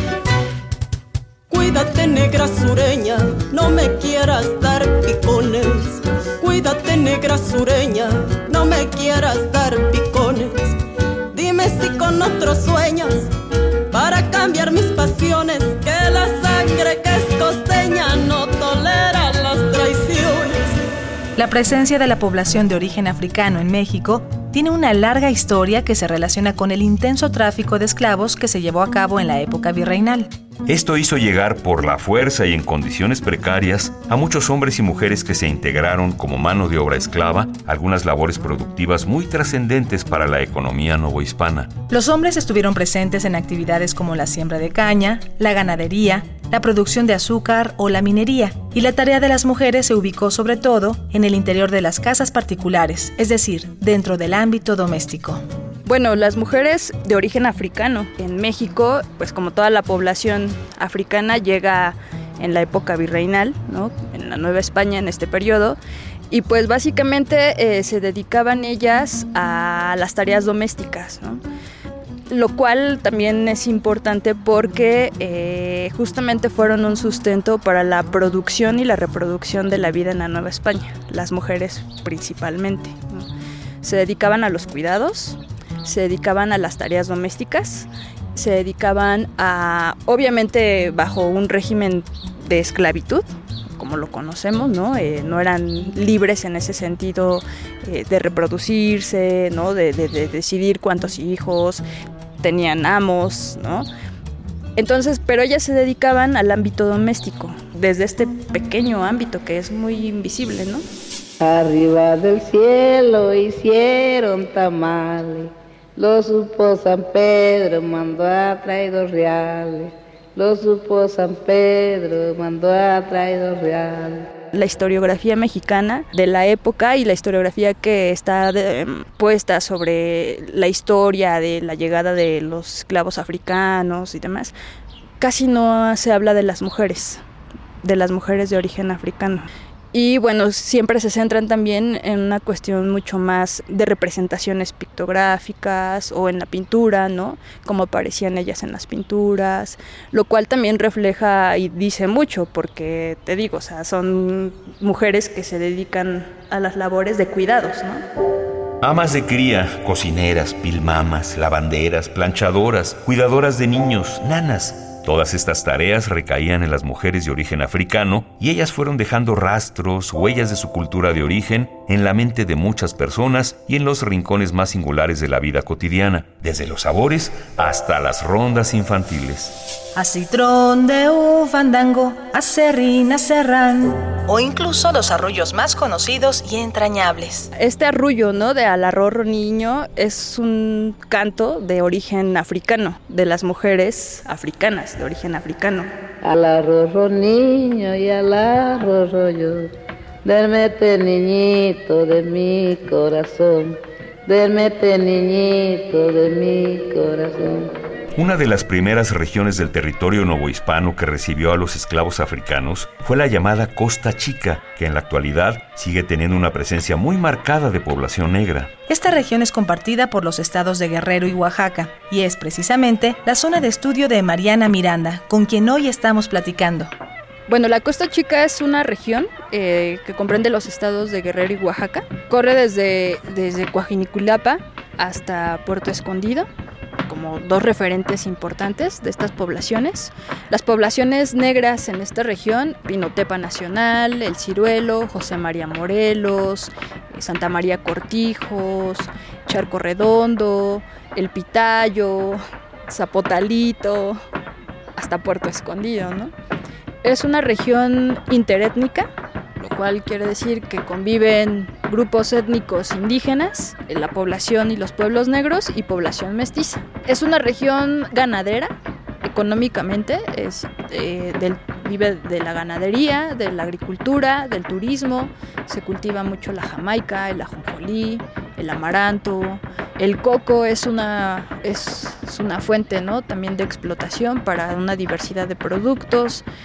Cuídate negra sureña, no me quieras dar picones. Cuídate negra sureña, no me quieras dar La presencia de la población de origen africano en México tiene una larga historia que se relaciona con el intenso tráfico de esclavos que se llevó a cabo en la época virreinal. Esto hizo llegar por la fuerza y en condiciones precarias a muchos hombres y mujeres que se integraron como mano de obra esclava algunas labores productivas muy trascendentes para la economía novohispana. Los hombres estuvieron presentes en actividades como la siembra de caña, la ganadería, la producción de azúcar o la minería, y la tarea de las mujeres se ubicó sobre todo en el interior de las casas particulares, es decir, dentro del ámbito doméstico. Bueno, las mujeres de origen africano en México, pues como toda la población africana llega en la época virreinal, ¿no? en la Nueva España en este periodo, y pues básicamente eh, se dedicaban ellas a las tareas domésticas, ¿no? lo cual también es importante porque eh, justamente fueron un sustento para la producción y la reproducción de la vida en la Nueva España, las mujeres principalmente. Se dedicaban a los cuidados, se dedicaban a las tareas domésticas, se dedicaban a, obviamente bajo un régimen de esclavitud, como lo conocemos, ¿no? Eh, no eran libres en ese sentido eh, de reproducirse, ¿no? De, de, decidir cuántos hijos, tenían amos, ¿no? Entonces, pero ellas se dedicaban al ámbito doméstico, desde este pequeño ámbito que es muy invisible, ¿no? Arriba del cielo hicieron tamales lo supo San Pedro, mandó a traer dos reales. Lo supo San Pedro, mandó a traer dos reales. La historiografía mexicana de la época y la historiografía que está puesta sobre la historia de la llegada de los esclavos africanos y demás, casi no se habla de las mujeres, de las mujeres de origen africano. Y bueno, siempre se centran también en una cuestión mucho más de representaciones pictográficas o en la pintura, ¿no? Como aparecían ellas en las pinturas, lo cual también refleja y dice mucho, porque te digo, o sea, son mujeres que se dedican a las labores de cuidados, ¿no? Amas de cría, cocineras, pilmamas, lavanderas, planchadoras, cuidadoras de niños, nanas, Todas estas tareas recaían en las mujeres de origen africano y ellas fueron dejando rastros, huellas de su cultura de origen en la mente de muchas personas y en los rincones más singulares de la vida cotidiana, desde los sabores hasta las rondas infantiles. A citrón de un fandango, a serrín, a serrán, o incluso los arrullos más conocidos y entrañables. Este arrullo, ¿no? De Alarrorro Niño es un canto de origen africano, de las mujeres africanas, de origen africano. Alarrorro Niño y alarrorro yo, Dermete niñito de mi corazón, Dermete niñito de mi corazón. Una de las primeras regiones del territorio novohispano que recibió a los esclavos africanos fue la llamada Costa Chica, que en la actualidad sigue teniendo una presencia muy marcada de población negra. Esta región es compartida por los estados de Guerrero y Oaxaca, y es precisamente la zona de estudio de Mariana Miranda, con quien hoy estamos platicando. Bueno, la Costa Chica es una región eh, que comprende los estados de Guerrero y Oaxaca. Corre desde, desde hasta Puerto Escondido como dos referentes importantes de estas poblaciones. Las poblaciones negras en esta región, Pinotepa Nacional, El Ciruelo, José María Morelos, eh, Santa María Cortijos, Charco Redondo, El Pitayo, Zapotalito, hasta Puerto Escondido. ¿no? Es una región interétnica lo cual quiere decir que conviven grupos étnicos indígenas, la población y los pueblos negros y población mestiza. Es una región ganadera, económicamente es, eh, del, vive de la ganadería, de la agricultura, del turismo, se cultiva mucho la jamaica, el ajonjolí, el amaranto, el coco es una, es, una fuente ¿no? también de explotación para una diversidad de productos,